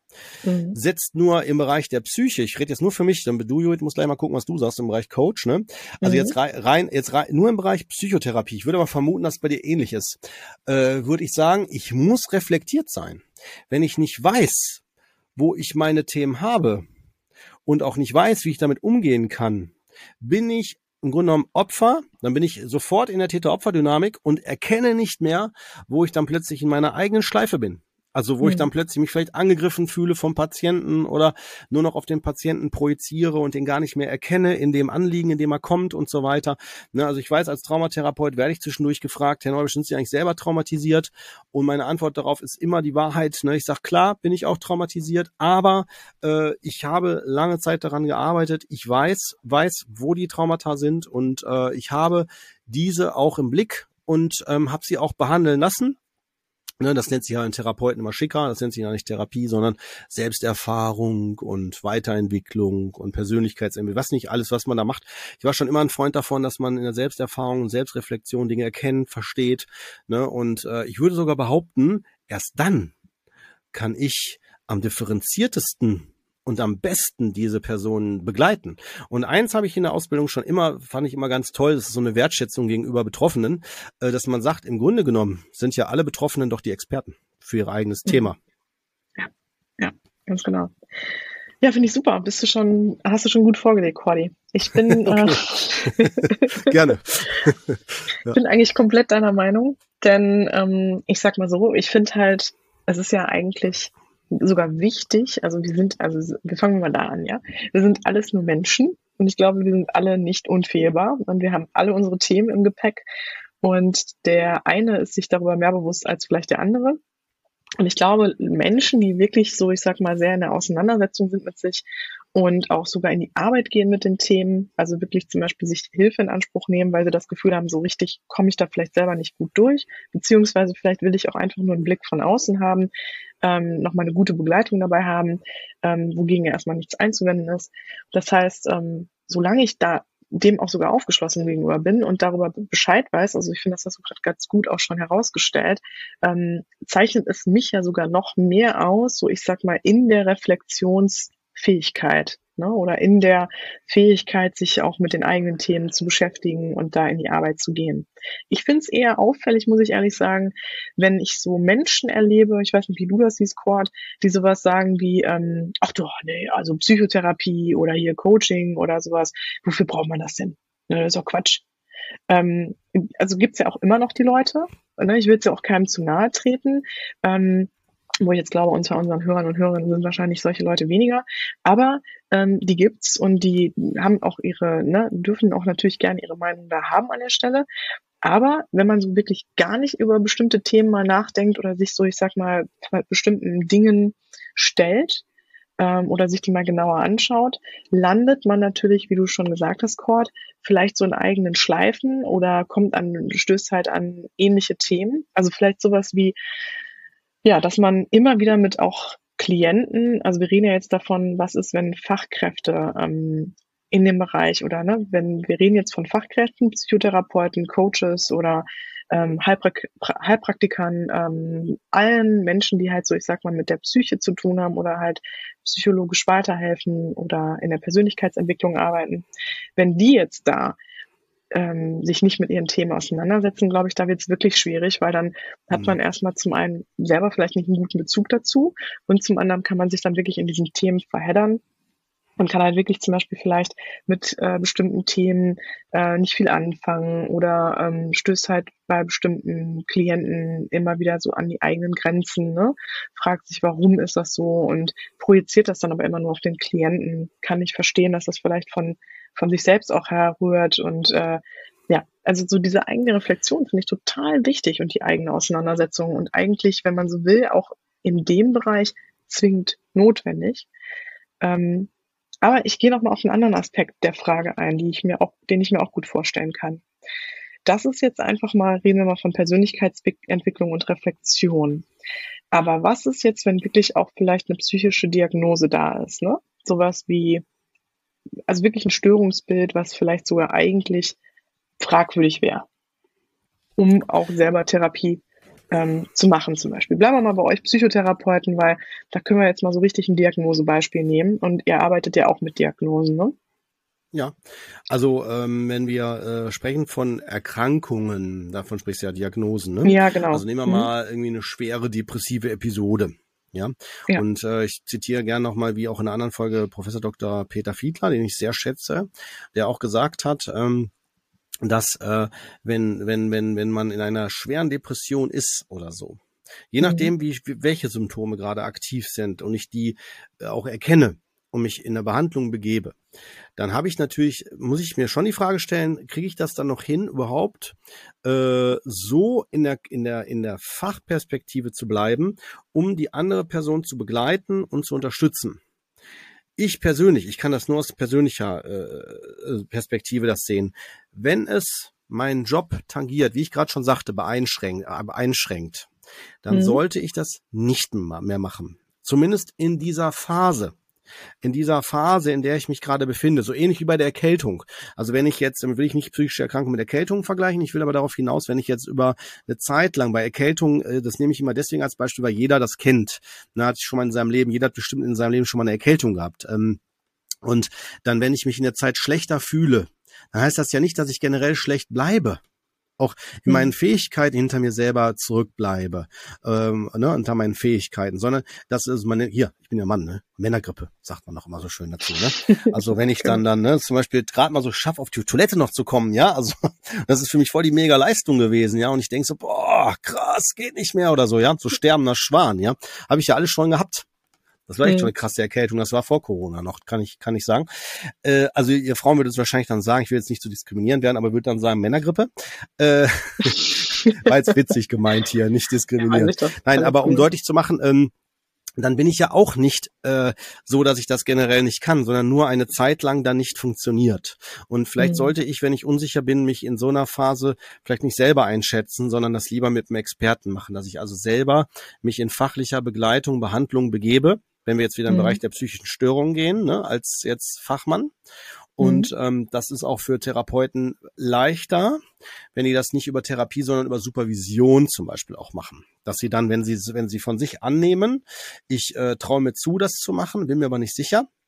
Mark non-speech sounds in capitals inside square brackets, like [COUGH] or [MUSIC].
Mhm. Setzt nur im Bereich der Psyche, ich rede jetzt nur für mich, dann du, Judith, musst gleich mal gucken, was du sagst im Bereich Coach, ne? Also mhm. jetzt rein, jetzt rein, nur im Bereich Psychotherapie, ich würde aber vermuten, dass es bei dir ähnlich ist, äh, würde ich sagen, ich muss reflektiert sein. Wenn ich nicht weiß, wo ich meine Themen habe und auch nicht weiß, wie ich damit umgehen kann, bin ich im Grunde genommen Opfer, dann bin ich sofort in der Täter-Opfer-Dynamik und erkenne nicht mehr, wo ich dann plötzlich in meiner eigenen Schleife bin. Also wo mhm. ich dann plötzlich mich vielleicht angegriffen fühle vom Patienten oder nur noch auf den Patienten projiziere und den gar nicht mehr erkenne in dem Anliegen, in dem er kommt und so weiter. Ne, also ich weiß, als Traumatherapeut werde ich zwischendurch gefragt, Herr Neubisch, sind Sie eigentlich selber traumatisiert? Und meine Antwort darauf ist immer die Wahrheit. Ne? Ich sage, klar, bin ich auch traumatisiert, aber äh, ich habe lange Zeit daran gearbeitet. Ich weiß, weiß, wo die Traumata sind und äh, ich habe diese auch im Blick und ähm, habe sie auch behandeln lassen Ne, das nennt sich ja in Therapeuten immer schicker, das nennt sich ja nicht Therapie, sondern Selbsterfahrung und Weiterentwicklung und Persönlichkeitsentwicklung, was nicht alles, was man da macht. Ich war schon immer ein Freund davon, dass man in der Selbsterfahrung und Selbstreflexion Dinge erkennt, versteht. Ne? Und äh, ich würde sogar behaupten, erst dann kann ich am differenziertesten und am besten diese Personen begleiten. Und eins habe ich in der Ausbildung schon immer, fand ich immer ganz toll, das ist so eine Wertschätzung gegenüber Betroffenen, äh, dass man sagt, im Grunde genommen sind ja alle Betroffenen doch die Experten für ihr eigenes mhm. Thema. Ja, ja, ganz genau. Ja, finde ich super. Bist du schon, hast du schon gut vorgelegt, Cordy. Ich bin [LAUGHS] äh, [LAUGHS] gerne. ja. bin eigentlich komplett deiner Meinung, denn ähm, ich sag mal so, ich finde halt, es ist ja eigentlich sogar wichtig. Also wir sind, also wir fangen mal da an, ja. Wir sind alles nur Menschen und ich glaube, wir sind alle nicht unfehlbar und wir haben alle unsere Themen im Gepäck und der eine ist sich darüber mehr bewusst als vielleicht der andere. Und ich glaube, Menschen, die wirklich so, ich sag mal, sehr in der Auseinandersetzung sind mit sich und auch sogar in die Arbeit gehen mit den Themen, also wirklich zum Beispiel sich Hilfe in Anspruch nehmen, weil sie das Gefühl haben, so richtig komme ich da vielleicht selber nicht gut durch, beziehungsweise vielleicht will ich auch einfach nur einen Blick von außen haben, ähm, nochmal eine gute Begleitung dabei haben, ähm, wogegen ja erstmal nichts einzuwenden ist. Das heißt, ähm, solange ich da dem auch sogar aufgeschlossen gegenüber bin und darüber Bescheid weiß, also ich finde, das hast du gerade ganz gut auch schon herausgestellt, ähm, zeichnet es mich ja sogar noch mehr aus, so ich sag mal, in der Reflexionsfähigkeit ne, oder in der Fähigkeit, sich auch mit den eigenen Themen zu beschäftigen und da in die Arbeit zu gehen. Ich finde es eher auffällig, muss ich ehrlich sagen, wenn ich so Menschen erlebe, ich weiß nicht, wie du das siehst, Cord, die sowas sagen wie, ähm, ach du, nee, also Psychotherapie oder hier Coaching oder sowas, wofür braucht man das denn? Ne, das ist doch Quatsch. Ähm, also gibt's ja auch immer noch die Leute, ne, ich will es ja auch keinem zu nahe treten. Ähm, wo ich jetzt glaube, unter unseren Hörern und Hörerinnen sind wahrscheinlich solche Leute weniger, aber ähm, die gibt's und die haben auch ihre, ne, dürfen auch natürlich gerne ihre Meinung da haben an der Stelle. Aber wenn man so wirklich gar nicht über bestimmte Themen mal nachdenkt oder sich so, ich sag mal, bestimmten Dingen stellt ähm, oder sich die mal genauer anschaut, landet man natürlich, wie du schon gesagt hast, Cord, vielleicht so in eigenen Schleifen oder kommt an, stößt halt an ähnliche Themen. Also vielleicht sowas wie, ja, dass man immer wieder mit auch Klienten, also wir reden ja jetzt davon, was ist, wenn Fachkräfte ähm, in dem Bereich oder ne, wenn wir reden jetzt von Fachkräften, Psychotherapeuten, Coaches oder ähm, Heilprak Heilpraktikern, ähm, allen Menschen, die halt so, ich sag mal, mit der Psyche zu tun haben oder halt psychologisch weiterhelfen oder in der Persönlichkeitsentwicklung arbeiten, wenn die jetzt da ähm, sich nicht mit ihren Themen auseinandersetzen, glaube ich, da wird es wirklich schwierig, weil dann hat mhm. man erstmal zum einen selber vielleicht nicht einen guten Bezug dazu und zum anderen kann man sich dann wirklich in diesen Themen verheddern und kann halt wirklich zum Beispiel vielleicht mit äh, bestimmten Themen äh, nicht viel anfangen oder ähm, stößt halt bei bestimmten Klienten immer wieder so an die eigenen Grenzen, ne? fragt sich, warum ist das so und projiziert das dann aber immer nur auf den Klienten, kann nicht verstehen, dass das vielleicht von von sich selbst auch herrührt und äh, ja, also so diese eigene Reflexion finde ich total wichtig und die eigene Auseinandersetzung und eigentlich, wenn man so will, auch in dem Bereich zwingend notwendig. Ähm, aber ich gehe noch mal auf einen anderen Aspekt der Frage ein, die ich mir auch, den ich mir auch gut vorstellen kann. Das ist jetzt einfach mal, reden wir mal von Persönlichkeitsentwicklung und Reflexion. Aber was ist jetzt, wenn wirklich auch vielleicht eine psychische Diagnose da ist, ne? Sowas wie also wirklich ein Störungsbild, was vielleicht sogar eigentlich fragwürdig wäre, um auch selber Therapie ähm, zu machen zum Beispiel. Bleiben wir mal bei euch Psychotherapeuten, weil da können wir jetzt mal so richtig ein Diagnosebeispiel nehmen und ihr arbeitet ja auch mit Diagnosen, ne? Ja, also ähm, wenn wir äh, sprechen von Erkrankungen, davon sprichst du ja Diagnosen, ne? Ja, genau. Also nehmen wir mhm. mal irgendwie eine schwere depressive Episode. Ja. ja. Und äh, ich zitiere gerne nochmal, wie auch in einer anderen Folge, Professor Dr. Peter Fiedler, den ich sehr schätze, der auch gesagt hat, ähm, dass äh, wenn, wenn, wenn, wenn man in einer schweren Depression ist oder so, Je mhm. nachdem, wie, welche Symptome gerade aktiv sind und ich die äh, auch erkenne und mich in der Behandlung begebe, dann habe ich natürlich, muss ich mir schon die Frage stellen, kriege ich das dann noch hin, überhaupt äh, so in der, in, der, in der Fachperspektive zu bleiben, um die andere Person zu begleiten und zu unterstützen? Ich persönlich, ich kann das nur aus persönlicher äh, Perspektive das sehen. Wenn es meinen Job tangiert, wie ich gerade schon sagte, beeinschränkt, äh, beeinschränkt dann mhm. sollte ich das nicht mehr machen. Zumindest in dieser Phase in dieser Phase, in der ich mich gerade befinde, so ähnlich wie bei der Erkältung. Also wenn ich jetzt, will ich nicht psychische Erkrankung mit Erkältung vergleichen, ich will aber darauf hinaus, wenn ich jetzt über eine Zeit lang bei Erkältung, äh, das nehme ich immer deswegen als Beispiel, weil jeder das kennt. Na, hat schon mal in seinem Leben, jeder hat bestimmt in seinem Leben schon mal eine Erkältung gehabt. Ähm, und dann, wenn ich mich in der Zeit schlechter fühle, dann heißt das ja nicht, dass ich generell schlecht bleibe auch in meinen mhm. Fähigkeiten hinter mir selber zurückbleibe, ähm, ne, unter meinen Fähigkeiten, sondern das ist meine, hier, ich bin ja Mann, ne? Männergrippe, sagt man noch immer so schön dazu, ne? Also wenn ich [LAUGHS] dann dann, ne, zum Beispiel gerade mal so schaff, auf die Toilette noch zu kommen, ja, also [LAUGHS] das ist für mich voll die mega Leistung gewesen, ja, und ich denk so, boah, krass, geht nicht mehr oder so, ja, so sterbender Schwan, ja, habe ich ja alles schon gehabt, das war echt mhm. schon eine krasse Erkältung. Das war vor Corona noch, kann ich, kann ich sagen. Äh, also ihr Frauen würde es wahrscheinlich dann sagen, ich will jetzt nicht zu so diskriminieren werden, aber würde dann sagen Männergrippe. Äh, [LAUGHS] war jetzt witzig gemeint hier, nicht diskriminieren. Ja, Nein, aber um deutlich zu machen, ähm, dann bin ich ja auch nicht äh, so, dass ich das generell nicht kann, sondern nur eine Zeit lang dann nicht funktioniert. Und vielleicht mhm. sollte ich, wenn ich unsicher bin, mich in so einer Phase vielleicht nicht selber einschätzen, sondern das lieber mit einem Experten machen, dass ich also selber mich in fachlicher Begleitung, Behandlung begebe wenn wir jetzt wieder im mhm. Bereich der psychischen Störungen gehen, ne, als jetzt Fachmann. Und mhm. ähm, das ist auch für Therapeuten leichter, wenn die das nicht über Therapie, sondern über Supervision zum Beispiel auch machen. Dass sie dann, wenn sie, wenn sie von sich annehmen, ich äh, traue mir zu, das zu machen, bin mir aber nicht sicher,